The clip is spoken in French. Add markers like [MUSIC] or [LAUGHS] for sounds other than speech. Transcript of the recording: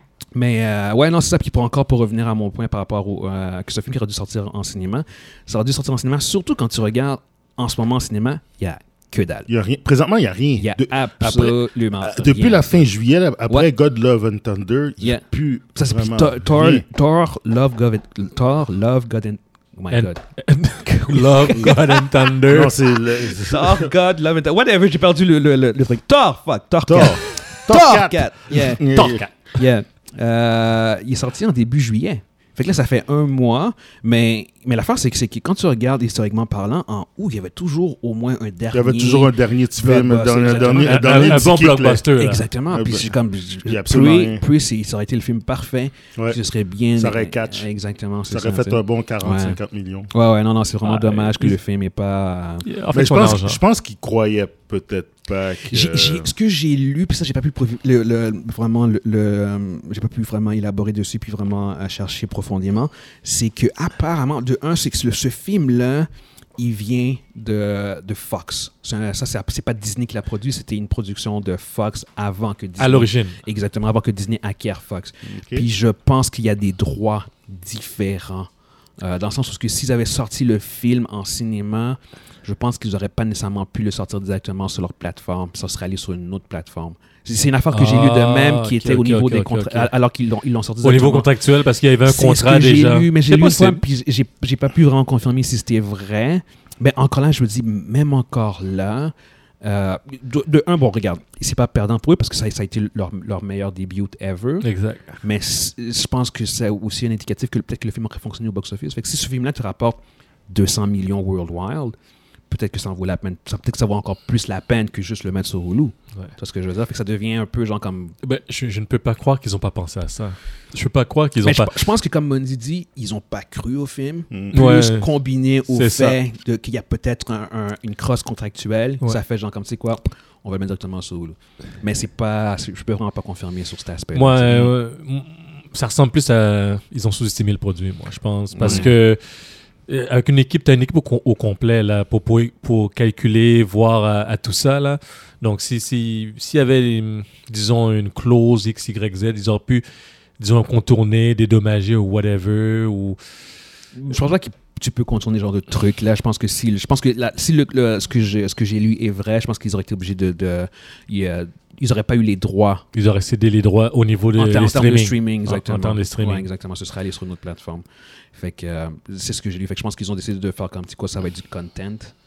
Mais euh, ouais, non, c'est ça. Puis pour encore pour revenir à mon point par rapport au euh, que ce film qui aurait dû sortir en cinéma, ça aurait dû sortir en cinéma, surtout quand tu regardes en ce moment en cinéma, il y a que dalle. Il y a rien. Présentement, il n'y a rien. Il y a De- absolument euh, depuis rien. la fin juillet, là, après Ouais. God Love and Thunder, il n'y Yeah. a plus. Ça s'appelle vraiment Thor- Thor, rien. Thor, Love, God, and- Thor, Love, God and... Oh my And- God. [LAUGHS] Love, God and Thunder. Non, c'est le- [LAUGHS] Thor, God, Love and... Thor- Whatever, j'ai perdu le, le, le, le truc. Thor, fuck, Thor Thor. 4. Thor 4. quatre. Yeah. Thor 4. Yeah. Euh, il est sorti en début juillet. Fait que là, ça fait un mois, mais, mais l'affaire, c'est que, c'est que quand tu regardes historiquement parlant, en août, il y avait toujours au moins un Il y dernier. avait toujours un dernier petit film, un Blockbuster, dernier- exactement. un dernier un, un dernier un- un petit bon kick, là. blockbuster. là. Exactement. Ah, Puis bah, c'est comme. il y a absolument Puis, rien. puis c'est- ça aurait été le film parfait. Ouais. Ce serait bien. Ça aurait catch. Exactement. c'est Ça aurait fait Ah, euh, tu sais. un bon 40-50 Ouais. millions. Ouais, ouais, non, non, c'est vraiment Ouais. dommage que le film n'est pas. En Mais fait, je son argent. pense, je pense qu'il croyait peut-être pas que. J'ai- j'ai- ce que j'ai lu, puis ça, j'ai pas pu provi- le, le- vraiment, le, le, euh, j'ai pas pu vraiment élaborer dessus, puis vraiment euh, chercher profondément, c'est que apparemment, de un, c'est que ce, ce film-là, il vient de, de Fox. C'est un- Ça, c'est c'est pas Disney qui l'a produit, c'était une production de Fox avant que Disney. À l'origine. Exactement, avant que Disney acquiert Fox. Ok. Puis je pense qu'il y a des droits différents. euh, dans le sens où ce que s'ils avaient sorti le film en cinéma, je pense qu'ils n'auraient pas nécessairement pu le sortir directement sur leur plateforme. Ça serait allé sur une autre plateforme. C'est c'est une affaire que j'ai lue de Ah, même qui ok, était au ok, niveau ok, des ok, contrats, ok. alors qu'ils l'ont ils l'ont sorti Au niveau directement. contractuel, parce qu'il y avait un C'est ce contrat que j'ai déjà. lu, mais j'ai C'est lu une fois, possible. puis j'ai- j'ai- j'ai pas pu vraiment confirmer si c'était vrai. Mais encore là, je me dis, même encore là, euh, de, de un, bon, regarde, c'est pas perdant pour eux parce que ça, ça a été leur, leur meilleur debut ever. Exact. Mais c- je pense que c'est aussi un indicatif que peut-être que le film aurait fonctionné au box-office. Fait que si ce film-là te rapporte 200 millions worldwide, peut-être que ça en vaut la peine. Ça- Peut-être que ça vaut encore plus la peine que juste le mettre sur Hulu. Ouais. Tu vois ce que je veux dire? Fait que ça devient un peu genre comme. Ben, je, je ne peux pas croire qu'ils n'ont pas pensé à ça. Je ne peux pas croire qu'ils Mais n'ont je, pas. je pense que comme Mondi dit, ils ont pas cru au film. Mm. Plus Ouais. combiné au C'est ça. fait de- qu'il y a peut-être un- un- une crosse contractuelle, Ouais. ça fait genre comme, tu sais quoi, on va le mettre directement sur Hulu. Mais c'est pas. c'est- Je peux vraiment pas confirmer sur cet aspect. Moi, euh, m- ça ressemble plus à. Ils ont sous-estimé le produit, moi, je pense. Parce Ouais. que. euh, Avec une équipe, tu as une équipe au, com- au complet là, pour, pour, pour calculer, voir à, à tout ça. Là. Donc, s'il si, s'il y avait, hum, disons, une clause X, Y, Z, ils auraient pu, disons, contourner, dédommager ou whatever. Ou... Je pense pas que tu peux contourner ce genre de truc là. Je pense que si, je pense que la- si le, le- ce que j'ai ce que j'ai lu est vrai, je pense qu'ils auraient été obligés de, de- ils, euh, ils auraient pas eu les droits Ils auraient cédé les droits au niveau de, en, ter- en des termes de streaming. streaming, En- en exactement. termes de streaming. Ouais, exactement. Ce serait aller sur une autre plateforme. Fait que euh, c'est ce que j'ai lu. Fait que je pense qu'ils ont décidé de faire comme petit quoi, ça va être du content